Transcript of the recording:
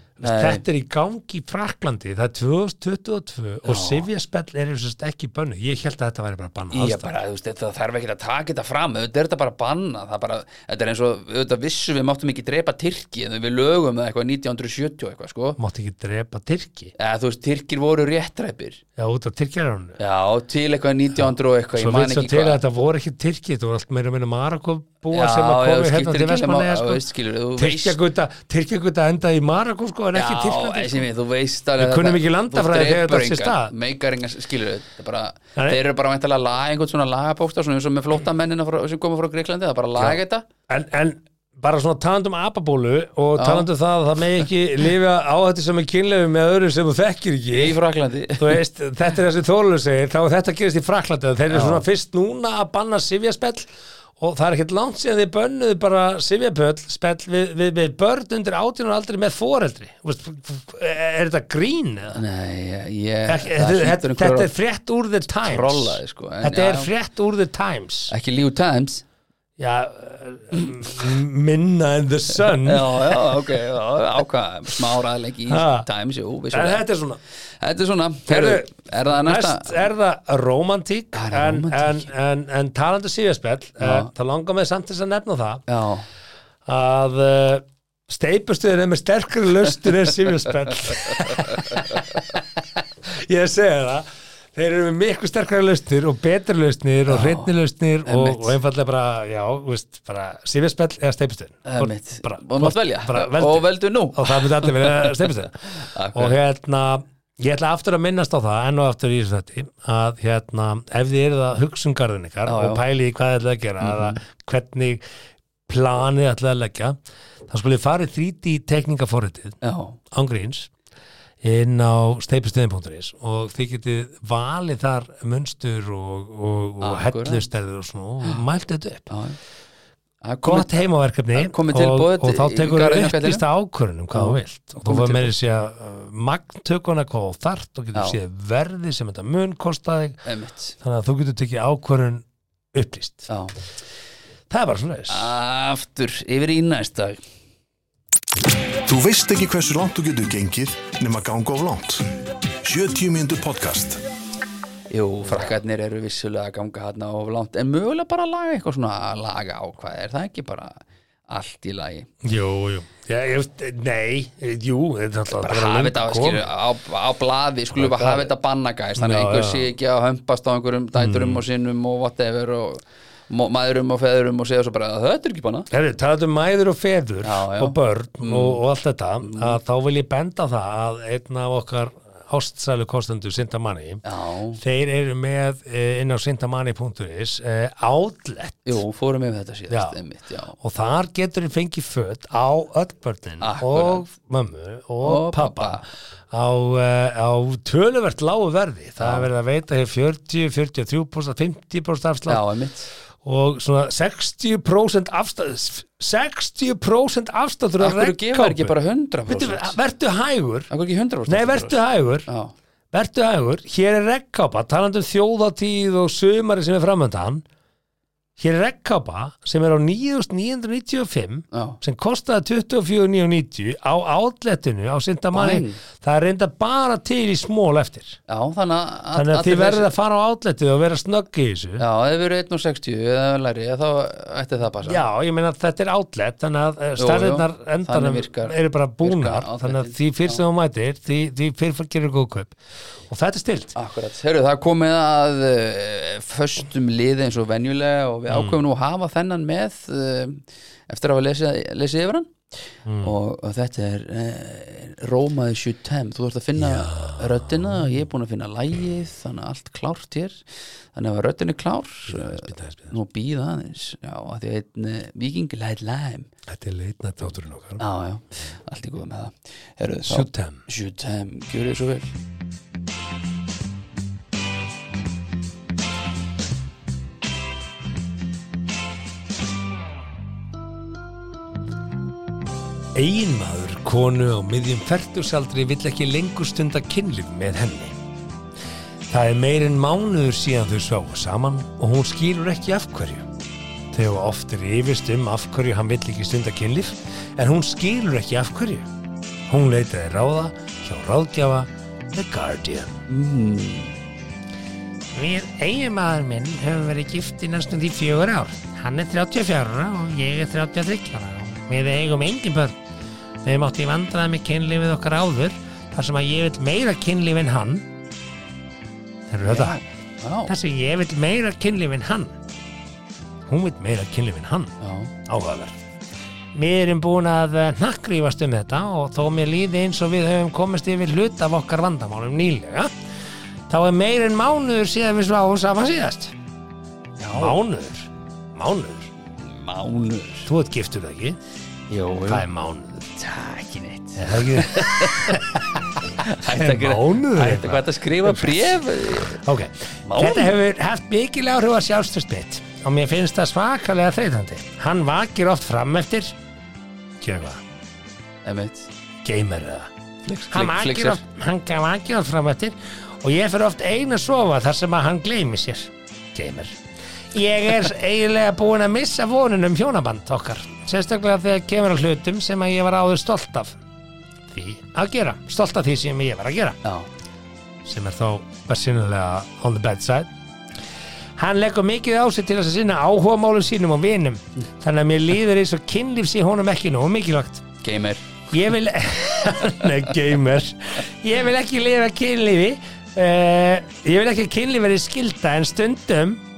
Nei. þetta er í gangi í Fraklandi, það er 2022 og Sivja spell er eins og ekki bönnu. Ég held að þetta væri bara banna Ég bara, þú veist, þetta þarf ekki að taka þetta fram auðvitað er þetta bara að banna, það bara þetta er eins og, auðvitað vissu við máttum ekki drepa Tyrki en við lögum það eitthvað 1970 og eitthvað, sko Mátti ekki drepa Tyrki, eða þú veist, Tyrkir voru réttræpir já út af Tyrkjaránunu. já, til eitthvað 1900 og eitthvað, Svo Sko, ég man veit svo ekki til að hvað þetta voru ekki Tyrki, þetta voru allt meira meina Marakobúa Já, sem að já, komu skiptir hérna ekki til Vestmanlega, máli, já, sko. veist, skilur, þú veist- Tyrkjaguta, Tyrkjaguta endaði í Marakó, sko, en ekki Já, Tyrklandi. sem ég, þú veist Við alveg að kunnum það- ekki landafræði þú þegar þetta drepur sé engan, stað. meikar engan, skilur þetta er bara, Nei. þeir eru bara væntalega að laga einhvern svona lagabókstaf, svona eins og með flóttamennina frá- sem koma frá Greiklandi, það er bara að laga þetta En, en bara svona talandum apabólu og talandum það að það megi ekki lifa á þetta sem er kynlefi með öðru sem þú þekkir í ekki. Fraklandi Þú veist, þetta er þessi þólu segir, þá er þetta gerist í Fraklandi, að þeir eru svona fyrst núna að banna sifjaspell og það er ekkert langt síðan þeir bönnuðu bara sifjapöll spell við, við, við börn undir átjónar aldrei með foreldri. Þú Veist, er þetta grín eða? Nei, ég, ég Ekki- þetta, það þetta, hlýtur einhver þetta að er frétt úr The Times trollaði, sko, en Þetta já, er já. frétt úr The Times ekki líf times Já, m- minna en The Sun Já, já, ok, já, ákvað smáraðleik í Ha. times, jú, En vissulega þetta er svona Þetta er svona, heyrðu, er það Næst næsta? er það romantík Það er en, en, rómantík. en, en talandi síðaspell uh, þá langar mig samt þess að nefna það Já, að uh, steipustuðin er með sterkri löstur en síðaspell Ég segi það Þeir eru með miklu sterkari lausnir og betri lausnir og hreinni lausnir og, einmitt. og einfallega bara, já, þú veist, bara síðaspell eða steipustuðin. það er mitt Bara- Og mátt velja, Bara veldu. og veldu nú og það myndi allir verið stefnstöð og hérna ég ætla aftur að minnast á það enn og aftur í þessu þetta að hérna ef þið eruð að hugsa um garðin ykkar Já, já. Mhm. og pæli í hvað þið ætlaði að gera eða hvernig planið ætlaði að leggja þá skulle farið 3D tekningaforritið Já, ángríns inn á steipistöðin.is og þið getið valið þar munstur og, og, og Akkúrat. hellustæður og svona og mælt þetta upp já, Það er gott heimaverkefni Það komið tilboð og, og þá í tekur garðinn það á upplýsta ákvörunum um hvað þú vilt og þú komið var meiri sé að uh, magntökuna hvað þú þart og getur Já. séð verði sem þetta mun kostaði Einmitt. þannig að þú getur tekið ákvörun upplýst Já. það er bara svona þess Aftur yfir í næsta Þú veist ekki hversu langt þú getur gengið nema ganga of langt. 70 mínútur podcast. Jú, frakkarnir eru vissulega að ganga hérna of langt en mögulega bara að laga eitthvað svona að laga ákvæði, er það ekki bara allt í lagi? jú, jú, já, ég, veist, nei eh, jú, þetta er Bara hafa þetta á, skilur, á, á blaði, skulum bara hafa þetta bannagæst þannig að Já, einhver já. Mm. sé ekki að hömpast á einhverjum dæturum og sinnum og whatever og mo- mæðrum og feðurum og segja svo bara þetta er ekki banna Herri, talaðu um mæður og feður Já, Mm. já. og börn og, og allt þetta að þá vil ég benda á það að einn af okkar ástsælu kostendur Sintamanni Já, þeir eru með eh, inn á sintamanni.is eh, outlet jú, fórum við þetta síðast Já. einmitt, já, og þar getur þið fengið fött á öll börnin Akkurat. og mömmu og, Og pappa, pabba. á, eh, á töluvert lágu verði það er verið að veita hér 40, 43% 50% já, afslátt einmitt og svona 60% afslátt 60% afsláttur af Akkur gefa regnkápu. ekki bara Bíddu, 100% Akkur vertu hægur ekki 100% nei vertu hægur Já, Vertu hægur, hér er rekkápa, talandi um þjóðatíð og sömari sem er framöndan. Hér er rekkápa sem er á 9.995 já, sem kostaði 24.990 á átlettinu á Sindamanni. Bæn. Það er reynda bara til í smól eftir. já, þannig að Þannig að allir þið verður þessir- að fara á átletið og vera snögg í þessu. Já, ef við erum 1.60 eða læri, þá ætti það að passa Já, ég meina að þetta er átlett þannig að eh, jú. stærðirnar endanum Þannig virkar- eru bara búnar virkar þannig að outletin. því fyrst sem þú mætir því, því fyrst gerir góð kaup og þetta er stilt Akkurat, heyrðu, það er komið að uh, föstum liði eins og venjulega og við ákveðum nú að hafa þennan með uh, eftir að hafa lesið, lesið yfir hann og, og þetta er uh, Rómaði 75 þú ert að finna röddina og ég er búin að finna lægið, þannig að allt klárt hér þannig að ef röddin er klár uh, nú býða aðeins já, að því að einn uh, vikingi læt læm Þetta er leitna þátturinn okkar Já, já, allt í góð með það Heyrðu, þá- Sjutem Sjutem, gjör þið svo vel Eginmaður konu á miðjum færtusaldri vill ekki lengur stunda kynlif með henni. Það er meir en mánuður síðan þau sváu saman og hún skýrur ekki af hverju. Þau hafa oft rifist um af hverju hann vill ekki stunda kynlif en hún skýrur ekki af hverju. Hún leitaði ráða hjá ráðgjafa The Guardian. Mm. Við eiginmaður minn höfum verið gift í næstum því fjögur ár. Hann er 34 ára og ég er 33 ára. og Við eigum engin börn. Við höfum átt í vandraði með kynlífið okkar áður þar sem að ég vil meira kynlíf en hann. Þeir eru þetta. Já, Þar sem ég vil meira kynlíf en hann. Hún vil meira kynlíf en hann. já, Áhugaverð. Við erum búin að nakkrífast um þetta og þó mér líði eins og við höfum komist yfir hlut af okkar vandamálum nýlega þá er meir en mánuður síðan við sváum saman síðast. já Mánuður? Mánuður? Mánur Þú ert giftur það ekki? Jó, Það er mánuður. Takk í neitt Er það ekki? Hætti er mánuður Hætti eitthvað. hvað þetta skrifa bréf Ok. Mánuður? Þetta hefur haft mikil áhrif að sjálfstöðst mitt og mér finnst það svakalega þreytandi. Hann vakir oft fram eftir Kjöfa. Emmett Geimer það. Hann vakir Flixir oft, hann vakir oft fram eftir og ég fer oft ein að sofa þar sem að hann gleymi sér. Geimer. Ég er eiginlega búin að missa vonunum hjónaband okkar. Sérstaklega þegar kemur að hlutum sem að ég var áður stolt af. Því að gera. Stolt af því sem ég var að gera. Já, sem er þá versinulega on the bad side Hann leggur mikið á sig til þess að sinna áhuga málum sínum og vinum þannig að mér líður eins og kynlíf sé honum ekki nógu mikilvægt gamer Ég vil Nei, gamer Ég vil ekki lifa kynlífi uh, Ég vil ekki að kynlíf verið skilda en stundum